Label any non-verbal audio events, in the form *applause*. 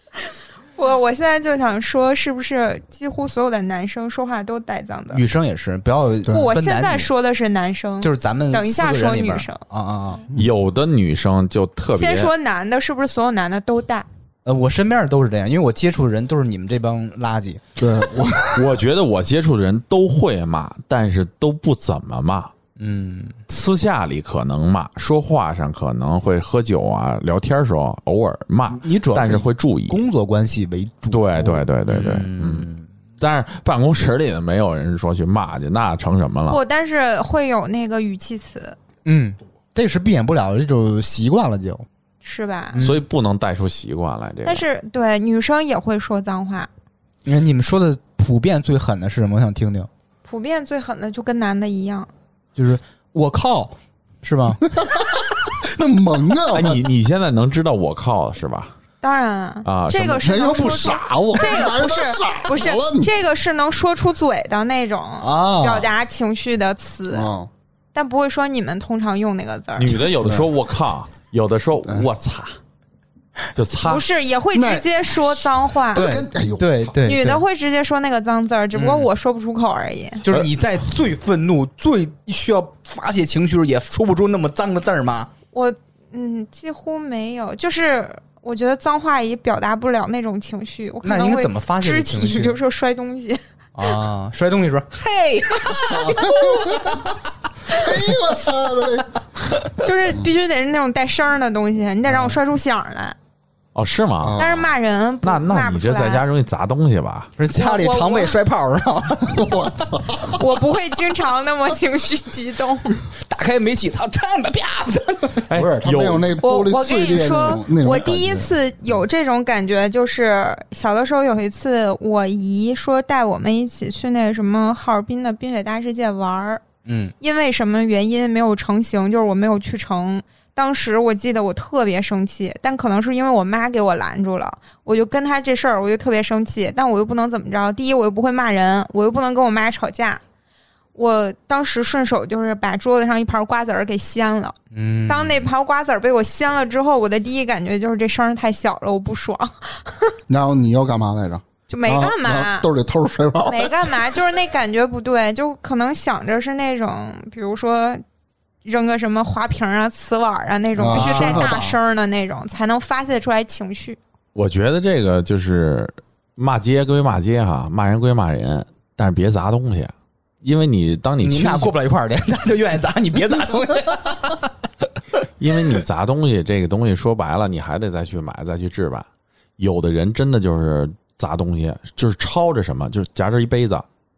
我我现在就想说，是不是几乎所有的男生说话都带脏的？女生也是，不要对不，我分现男在女说的是男生，就是咱们等一下四个人说里边女生啊啊啊！有的女生就特别先说男的，是不是所有男的都带？呃，我身边的都是这样，因为我接触的人都是你们这帮垃圾。对我我觉得我接触的人都会骂，但是都不怎么骂。嗯，私下里可能骂，说话上可能会喝酒啊、聊天时候偶尔骂，你主要但是会注意。工作关系为主。对对对对对，嗯。嗯，但是办公室里的没有人说去骂去，那成什么了？不，但是会有那个语气词，嗯，这是避免不了的这种习惯了就。是吧？嗯所以不能带出习惯来。这个，但是对女生也会说脏话，因为你们说的普遍最狠的是什么？我想听听，普遍最狠的就跟男的一样，就是我靠，是吧？那萌啊！哎，你你现在能知道我靠是吧？当然啊，啊这个是人能又说不出傻，我这个哪有不他是傻 *laughs* 不是了你这个是能说出嘴的那种 *laughs* 啊表达情绪的词，啊！但不会说你们通常用那个字儿，女的有的说我靠，有的说嗯我擦，就擦不。是也会那直接说脏话。对哎呦对对，女的对嗯会直接说那个脏字儿，只不过我说不出口而已。就是你在最愤怒、最需要发泄情绪时，也说不出那么脏的字儿吗？我嗯，几乎没有，就是我觉得脏话也表达不了那种情绪。我可那能应该会怎么发泄肢这情体，绪比如说摔东西，啊？摔东西时候，嘿，哎呦我操！ *laughs* 就是必须得是那种带声儿的东西，你得让我摔出响儿来。哦，是吗？但是骂人不，那骂那不你出这在家来，容易砸东西吧？不是家里我我常备摔炮是吧？我操！我不会经常那么情绪激动。打开煤气，操，他妈啪！哎，不是，他没有那我玻璃我跟碎你裂那说种那，种我感觉第一次有这种感觉，就是小的时候有一次，我姨说带我们一起去那什么哈尔滨的冰雪大世界玩儿，嗯因为什么原因没有成行，就是我没有去成。当时我记得我特别生气，但可能是因为我妈给我拦住了，我就跟她这事儿我就特别生气，但我又不能怎么着。第一，我又不会骂人，我又不能跟我妈吵架。我当时顺手就是把桌子上一盘瓜子儿给掀了。嗯当那盘瓜子儿被我掀了之后，我的第一感觉就是这声儿太小了，我不爽，然后你又干嘛来着？啊就没干嘛。然后兜里偷着水宝。没干嘛，就是那感觉不对，就可能想着是那种，比如说扔个什么花瓶啊、瓷碗啊那种，啊必须带是的大声儿的那种，才能发泄出来情绪。我觉得这个就是骂街归骂街哈，骂人归骂人，但是别砸东西，因为你当你你们情俩绪过不了一块儿去， *laughs* 他就愿意砸你，别砸东西。 *laughs* 因为你砸东西，这个东西说白了，你还得再去买，再去置办。有的人真的就是砸东西，就是抄着什么，就是夹着一杯子，